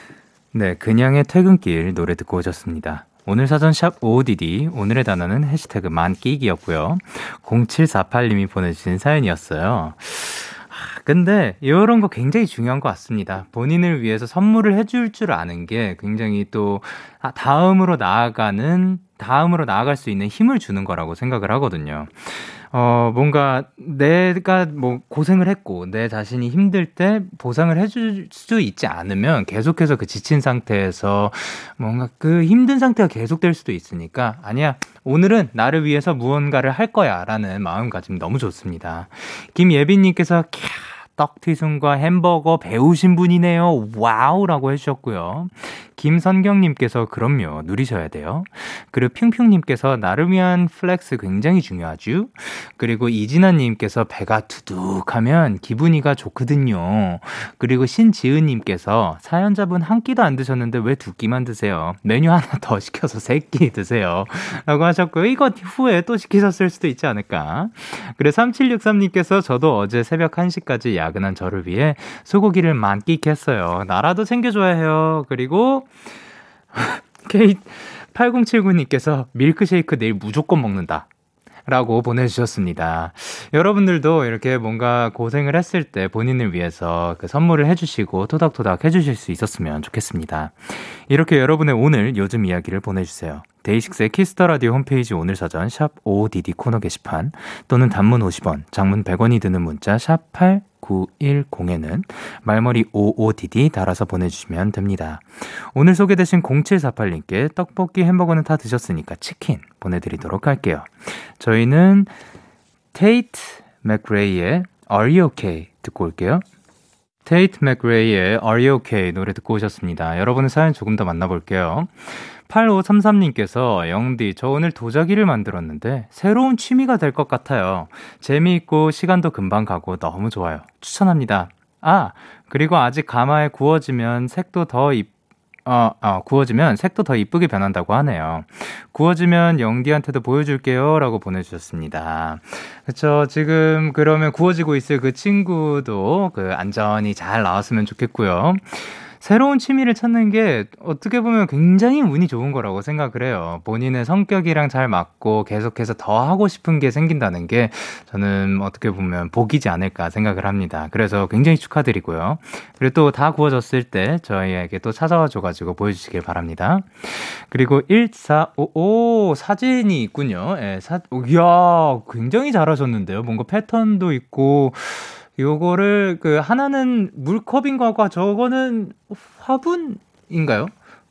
네, 그냥의 퇴근길 노래 듣고 오셨습니다. 오늘 사전 샵 ODD 오늘의 단어는 해시태그 만끼기였고요. 0748님이 보내주신 사연이었어요. 아, 근데 이런 거 굉장히 중요한 것 같습니다. 본인을 위해서 선물을 해줄 줄 아는 게 굉장히 또 아, 다음으로 나아가는 다음으로 나아갈 수 있는 힘을 주는 거라고 생각을 하거든요. 어, 뭔가 내가 뭐 고생을 했고 내 자신이 힘들 때 보상을 해줄 수 있지 않으면 계속해서 그 지친 상태에서 뭔가 그 힘든 상태가 계속될 수도 있으니까 아니야. 오늘은 나를 위해서 무언가를 할 거야 라는 마음가짐 너무 좋습니다. 김예빈님께서 캬, 떡튀순과 햄버거 배우신 분이네요. 와우! 라고 해주셨고요. 김선경님께서 그럼요. 누리셔야 돼요. 그리고 핑핑님께서 나를 위한 플렉스 굉장히 중요하죠. 그리고 이진아님께서 배가 두둑하면 기분이가 좋거든요. 그리고 신지은님께서 사연자분 한 끼도 안 드셨는데 왜 두 끼만 드세요? 메뉴 하나 더 시켜서 세 끼 드세요. 라고 하셨고요. 이거 후에 또 시키셨을 수도 있지 않을까. 그래서 3763님께서 저도 어제 새벽 1시까지 야근한 저를 위해 소고기를 만끽했어요. 나라도 챙겨줘야 해요. 그리고 K 8079님께서 밀크쉐이크 내일 무조건 먹는다. 라고 보내주셨습니다. 여러분들도 이렇게 뭔가 고생을 했을 때 본인을 위해서 그 선물을 해주시고 토닥토닥 해주실 수 있었으면 좋겠습니다. 이렇게 여러분의 오늘 요즘 이야기를 보내주세요. 데이식스의 키스터라디오 홈페이지 오늘 사전 샵 55DD 코너 게시판 또는 단문 50원, 장문 100원이 드는 문자 샵 8910 8910에는 말머리 55DD 달아서 보내주시면 됩니다. 오늘 소개되신 0748님께 떡볶이 햄버거는 다 드셨으니까 치킨 보내드리도록 할게요. 저희는 테이트 맥레이의 Are You Okay 듣고 올게요. 테이트 맥레이의 Are You Okay 노래 듣고 오셨습니다. 여러분의 사연 조금 더 만나볼게요. 8533님께서 영디 저 오늘 도자기를 만들었는데 새로운 취미가 될 것 같아요. 재미있고 시간도 금방 가고 너무 좋아요. 추천합니다. 아 그리고 아직 가마에 구워지면 색도 더 이, 어, 어, 구워지면 색도 더 이쁘게 변한다고 하네요. 구워지면 영디한테도 보여줄게요라고 보내주셨습니다. 그쵸 지금 그러면 구워지고 있을 그 친구도 그 안전히 잘 나왔으면 좋겠고요. 새로운 취미를 찾는 게 어떻게 보면 굉장히 운이 좋은 거라고 생각을 해요. 본인의 성격이랑 잘 맞고 계속해서 더 하고 싶은 게 생긴다는 게 저는 어떻게 보면 복이지 않을까 생각을 합니다. 그래서 굉장히 축하드리고요. 그리고 또 다 구워졌을 때 저희에게 또 찾아와 줘가지고 보여주시길 바랍니다. 그리고 1455 사진이 있군요. 예, 사, 이야, 굉장히 잘하셨는데요. 뭔가 패턴도 있고, 요거를 그 하나는 물컵인 거고 저거는 화분인가요?